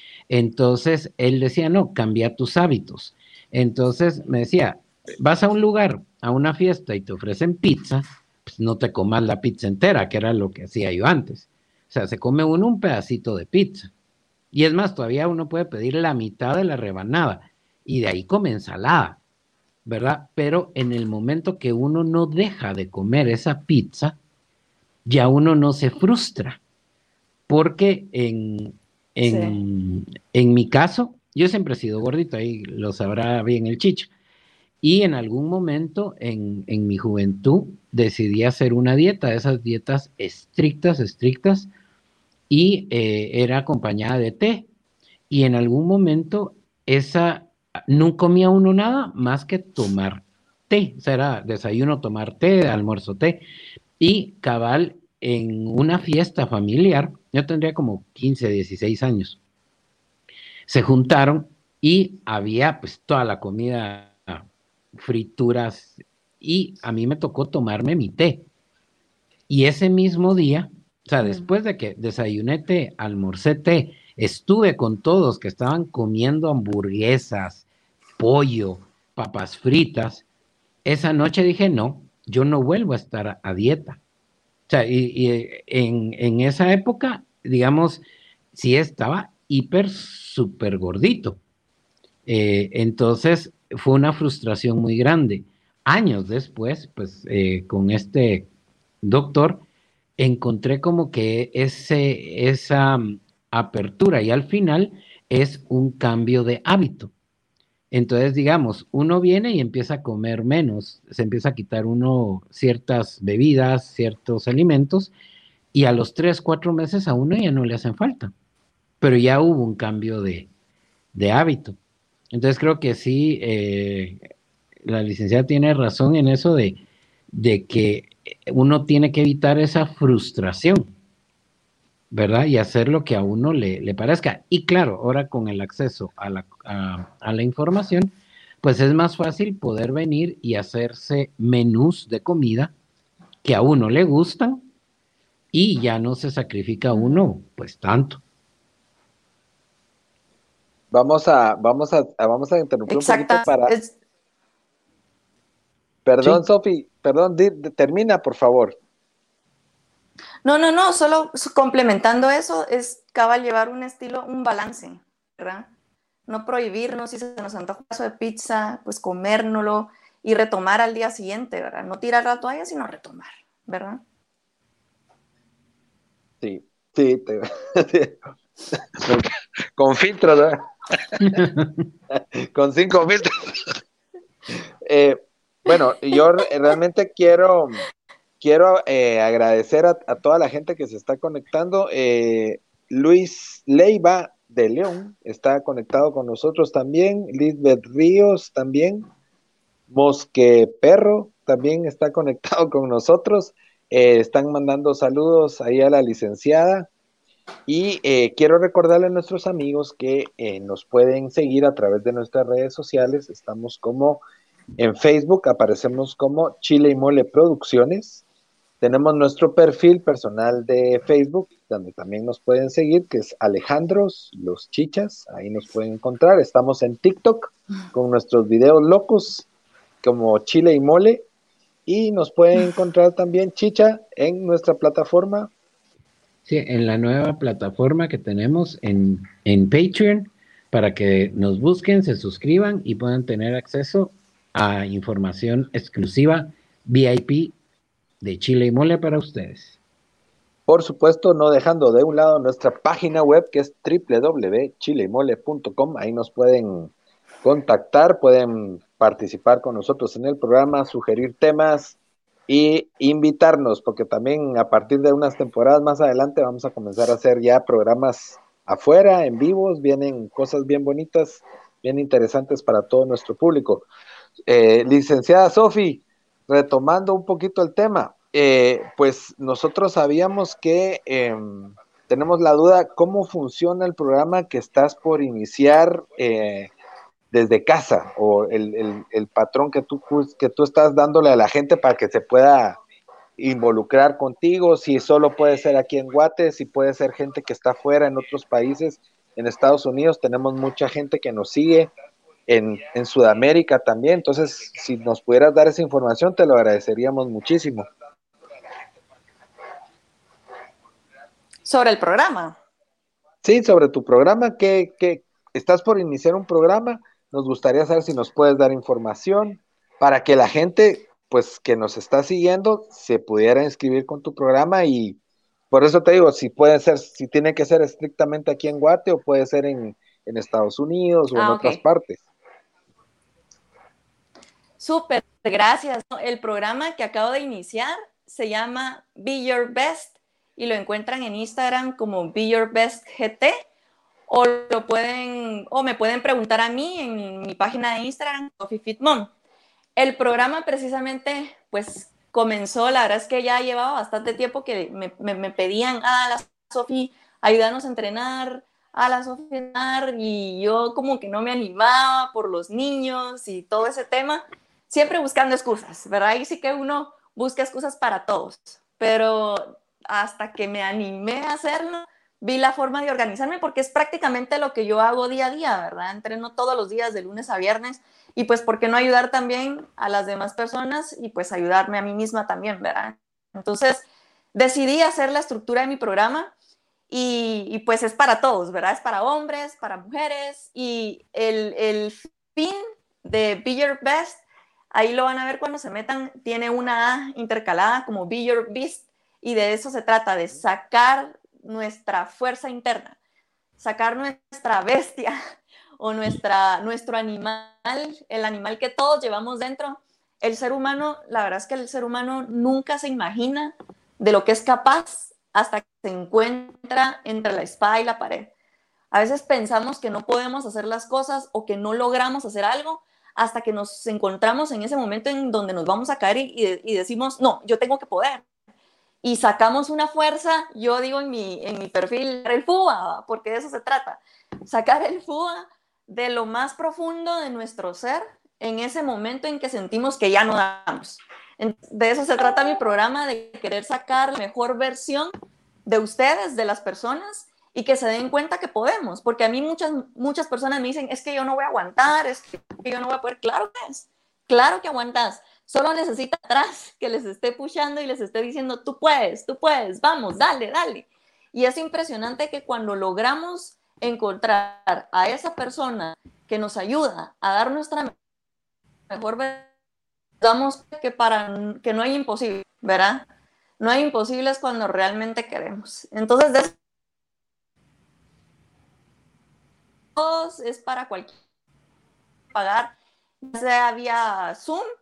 Entonces él decía, no, cambia tus hábitos. Entonces me decía, vas a un lugar, a una fiesta y te ofrecen pizza, pues no te comas la pizza entera, que era lo que hacía yo antes. O sea, se come uno un pedacito de pizza. Y es más, todavía uno puede pedir la mitad de la rebanada y de ahí come ensalada, ¿verdad? Pero en el momento que uno no deja de comer esa pizza, ya uno no se frustra. Porque en, en, en mi caso, yo siempre he sido gordito, ahí lo sabrá bien el chicho. Y en algún momento en, mi juventud decidí hacer una dieta, esas dietas estrictas, estrictas, y eh, era acompañada de té. Y en algún momento esa, no comía uno nada más que tomar té, o sea, era desayuno, tomar té, almuerzo, té. Y cabal, en una fiesta familiar, yo tendría como 15, 16 años, se juntaron y había pues toda la comida, frituras, y a mí me tocó tomarme mi té. Y ese mismo día, o sea, después de que desayuné té, almorcé té, estuve con todos que estaban comiendo hamburguesas, pollo, papas fritas. Esa noche dije, no, yo no vuelvo a estar a, dieta. O sea, y, en, en, esa época, digamos, sí estaba hiper, súper gordito. Eh, entonces fue una frustración muy grande. Años después, pues eh, con este doctor, encontré como que ese, esa mm, apertura y al final es un cambio de hábito. Entonces, digamos, uno viene y empieza a comer menos, se empieza a quitar uno ciertas bebidas, ciertos alimentos, y a los tres, cuatro meses a uno ya no le hacen falta pero ya hubo un cambio de, hábito. Entonces creo que sí, eh, la licenciada tiene razón en eso de, que uno tiene que evitar esa frustración, ¿verdad? Y hacer lo que a uno le, parezca. Y claro, ahora con el acceso a la, a la información, pues es más fácil poder venir y hacerse menús de comida que a uno le gustan y ya no se sacrifica uno pues tanto. Vamos a, vamos a, vamos a interrumpir un poquito para. Perdón, Sofi, perdón, termina, por favor. No, no, no, solo complementando eso, es cabal llevar un estilo, un balance, ¿verdad? No prohibirnos, si se nos antoja un pedazo de pizza, pues comérnoslo y retomar al día siguiente, ¿verdad? No tirar la toalla, sino retomar, ¿verdad? Sí, sí, con filtros, ¿verdad? con cinco filtros. Eh, bueno, yo realmente quiero, quiero eh, agradecer a, toda la gente que se está conectando. Eh, Luis Leiva de León está conectado con nosotros también. Lisbeth Ríos también. Mosque Perro también está conectado con nosotros. están mandando saludos ahí a la licenciada. Y eh, quiero recordarle a nuestros amigos que eh, nos pueden seguir a través de nuestras redes sociales. Estamos como en Facebook, aparecemos como Chile y Mole Producciones. Tenemos nuestro perfil personal de Facebook, donde también nos pueden seguir, que es Alejandros Los Chichas. Ahí nos pueden encontrar. Estamos en TikTok con nuestros videos locos como Chile y Mole. Y nos pueden encontrar también Chicha en nuestra plataforma Sí, en la nueva plataforma que tenemos en, en Patreon para que nos busquen, se suscriban y puedan tener acceso a información exclusiva VIP de Chile y Mole para ustedes. Por supuesto, no dejando de un lado nuestra página web que es www.chileymole.com. Ahí nos pueden contactar, pueden participar con nosotros en el programa, sugerir temas, y invitarnos, porque también a partir de unas temporadas más adelante vamos a comenzar a hacer ya programas afuera, en vivos, vienen cosas bien bonitas, bien interesantes para todo nuestro público. Eh, licenciada Sofi, retomando un poquito el tema, eh, pues nosotros sabíamos que em, tenemos la duda cómo funciona el programa que estás por iniciar eh, desde casa o el, patrón que tú, que tú estás dándole a la gente para que se pueda involucrar contigo, si solo puede ser aquí en Guate, si puede ser gente que está fuera en otros países, en Estados Unidos tenemos mucha gente que nos sigue, en, en Sudamérica también, entonces si nos pudieras dar esa información te lo agradeceríamos muchísimo. Sobre el programa. Sí, sobre tu programa, que, que estás por iniciar un programa, nos gustaría saber si nos puedes dar información para que la gente, pues, que nos está siguiendo, se pudiera inscribir con tu programa y por eso te digo, si puede ser, si tiene que ser estrictamente aquí en Guate o puede ser en, Estados Unidos o en ah, otras partes. Súper, gracias. El programa que acabo de iniciar se llama Be Your Best y lo encuentran en Instagram como Be Your Best GT o lo pueden o me pueden preguntar a mí en mi página de Instagram Coffee Fit. El programa precisamente pues comenzó, la verdad es que ya llevaba bastante tiempo que me, me, pedían, a ah, la Sofi, ayúdanos a entrenar, a la Sofi entrenar y yo como que no me animaba por los niños y todo ese tema, siempre buscando excusas, ¿verdad? Y sí que uno busca excusas para todos, pero hasta que me animé a hacerlo, vi la forma de organizarme porque es prácticamente lo que yo hago día a día, ¿verdad? Entreno todos los días de lunes a viernes y pues, ¿por qué no ayudar también a las demás personas y pues ayudarme a mí misma también, ¿verdad? Entonces, decidí hacer la estructura de mi programa y, pues es para todos, ¿verdad? Es para hombres, para mujeres y el, el fin de Be Your Best, ahí lo van a ver cuando se metan, tiene una A intercalada como Be Your Beast y de eso se trata, de sacar nuestra fuerza interna, sacar nuestra bestia o nuestra, nuestro animal, el animal que todos llevamos dentro. El ser humano, la verdad es que el ser humano nunca se imagina de lo que es capaz hasta que se encuentra entre la espada y la pared. A veces pensamos que no podemos hacer las cosas o que no logramos hacer algo hasta que nos encontramos en ese momento en donde nos vamos a caer y, y decimos, no, yo tengo que poder y sacamos una fuerza, yo digo en mi, en mi perfil, el FUA, porque de eso se trata, sacar el FUA de lo más profundo de nuestro ser en ese momento en que sentimos que ya no damos. De eso se trata mi programa, de querer sacar la mejor versión de ustedes, de las personas, y que se den cuenta que podemos, porque a mí muchas, muchas personas me dicen, es que yo no voy a aguantar, es que yo no voy a poder, claro que es, claro que aguantas, solo necesita atrás que les esté pushando y les esté diciendo, tú puedes, tú puedes, vamos, dale, dale. Y es impresionante que cuando logramos encontrar a esa persona que nos ayuda a dar nuestra mejor damos que para que no hay imposible, ¿verdad? No hay imposibles cuando realmente queremos. Entonces, de es para cualquier pagar, sea vía Zoom